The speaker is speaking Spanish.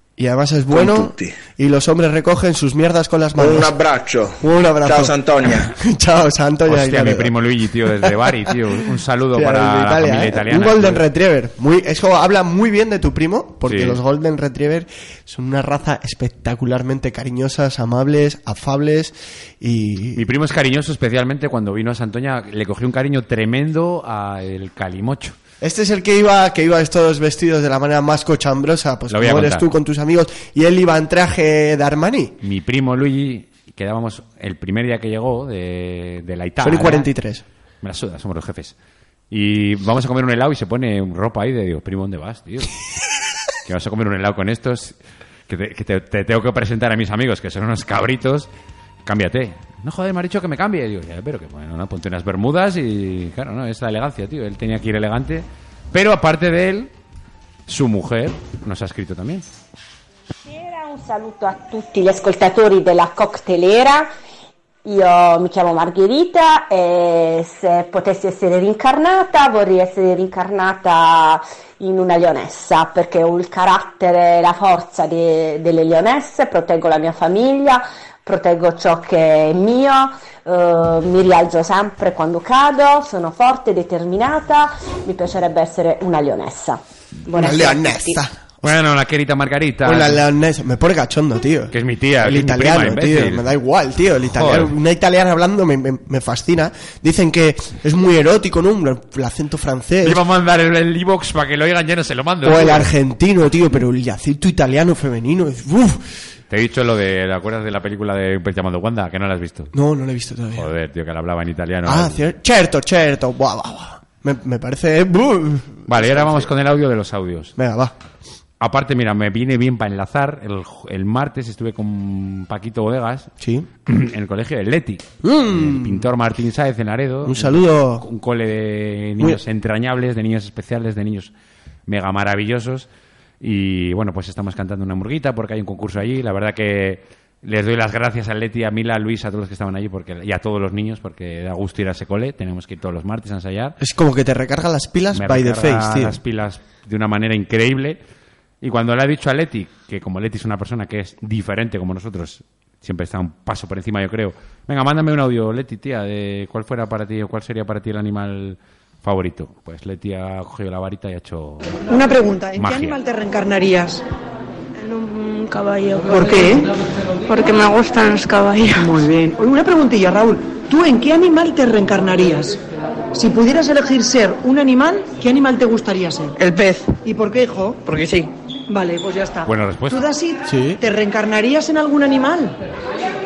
Y además es con bueno. tutti. Y los hombres recogen sus mierdas con las manos. Un abbraccio. Un abrazo. Ciao Santonia. Chao, Santoña. Hostia, mi primo Luigi, tío, desde Bari, tío. Un saludo Hostia, para desde la Italia, familia ¿eh? italiana. Un Golden tío. Retriever. Muy, eso habla muy bien de tu primo, porque Sí. los Golden Retriever son una raza espectacularmente cariñosas, amables, afables y... Mi primo es cariñoso, especialmente cuando vino a Santoña, le cogió un cariño tremendo al calimocho. Este es el que iba, que iba estos vestidos de la manera más cochambrosa, pues Lo voy a como eres contar. tú con tus amigos, y él iba en traje de Armani. Mi primo Luigi, quedábamos el primer día que llegó de, de la Italia. Son 43. Me la suda, somos los jefes. Y vamos a comer un helado y se pone ropa ahí de, digo, primo, ¿dónde vas, tío? que vas a comer un helado con estos. Que que, te, que te- te tengo que presentar a mis amigos, que son unos cabritos, cámbiate. No, joder, me ha dicho que me cambie. Digo, ya, pero que bueno, no, ponte unas bermudas y claro, no, es la elegancia, tío. Él tenía que ir elegante. Pero aparte de él, su mujer nos ha escrito también. Buonasera, un saluto a tutti gli ascoltatori della Coctelera. Io mi chiamo Margherita e se potessi essere rincarnata vorrei essere rincarnata in una leonessa perché ho il carattere, la forza de- delle leonesse, proteggo la mia famiglia, proteggo ciò che è mio, eh, mi rialzo sempre quando cado, sono forte, determinata, mi piacerebbe essere una leonessa. Una Buonasera a tutti. leonesa. Bueno, la querida Margarita. Una leonesa. Me pone cachondo, tío. Que es mi El tía, que es mi italiano, prima, tío. imbécil. Me da igual, tío. El italiano, Joder. una italiana hablando me, me- me fascina. Dicen que es muy erótico, ¿no? Un- El acento francés. Le iba a mandar el, el e-box para que lo oigan, ya no se lo mando. O el argentino, tío. Pero el acento italiano femenino es... uf. Te he dicho lo de, ¿te acuerdas de la película de un pez llamado Wanda? Que no la has visto. No, no lo he visto todavía. Joder, tío, que la hablaba en italiano. Ah, cierto. Certo, certo. Buah, buah, buah. Me, me parece... eh, buh. Vale, y ahora vamos con el audio de los audios. Venga, va. Aparte, mira, me viene bien para enlazar. El, el martes estuve con Paquito Bodegas. Sí. En el colegio del Leti. El pintor Martín Sáez en Aredo. Mm. Un saludo. Un cole de niños entrañables, de niños especiales, de niños mega maravillosos. Y bueno, pues estamos cantando una murguita porque hay un concurso allí. La verdad que les doy las gracias a Leti, a Mila, a Luis, a todos los que estaban allí porque, y a todos los niños porque da gusto ir a ese cole. Tenemos que ir todos los martes a ensayar Es como que te recarga las pilas me by the recarga face, tío. las pilas de una manera increíble. Y cuando le ha dicho a Leti, que como Leti es una persona que es diferente como nosotros, siempre está un paso por encima, yo creo. Venga, mándame un audio, Leti, tía, de cuál fuera para ti o cuál sería para ti el animal favorito. Pues Leti ha cogido la varita y ha hecho. Una pregunta, ¿en Magia. qué animal te reencarnarías? En un caballo. ¿Por qué? Porque me gustan los caballos. Muy bien. Oye, Una preguntilla, Raúl. ¿Tú en qué animal te reencarnarías? Si pudieras elegir ser un animal, ¿qué animal te gustaría ser? El pez. ¿Y por qué, hijo? Porque sí. Vale, pues ya está. Buena respuesta. ¿Tú, Dasid, Sí. te reencarnarías en algún animal?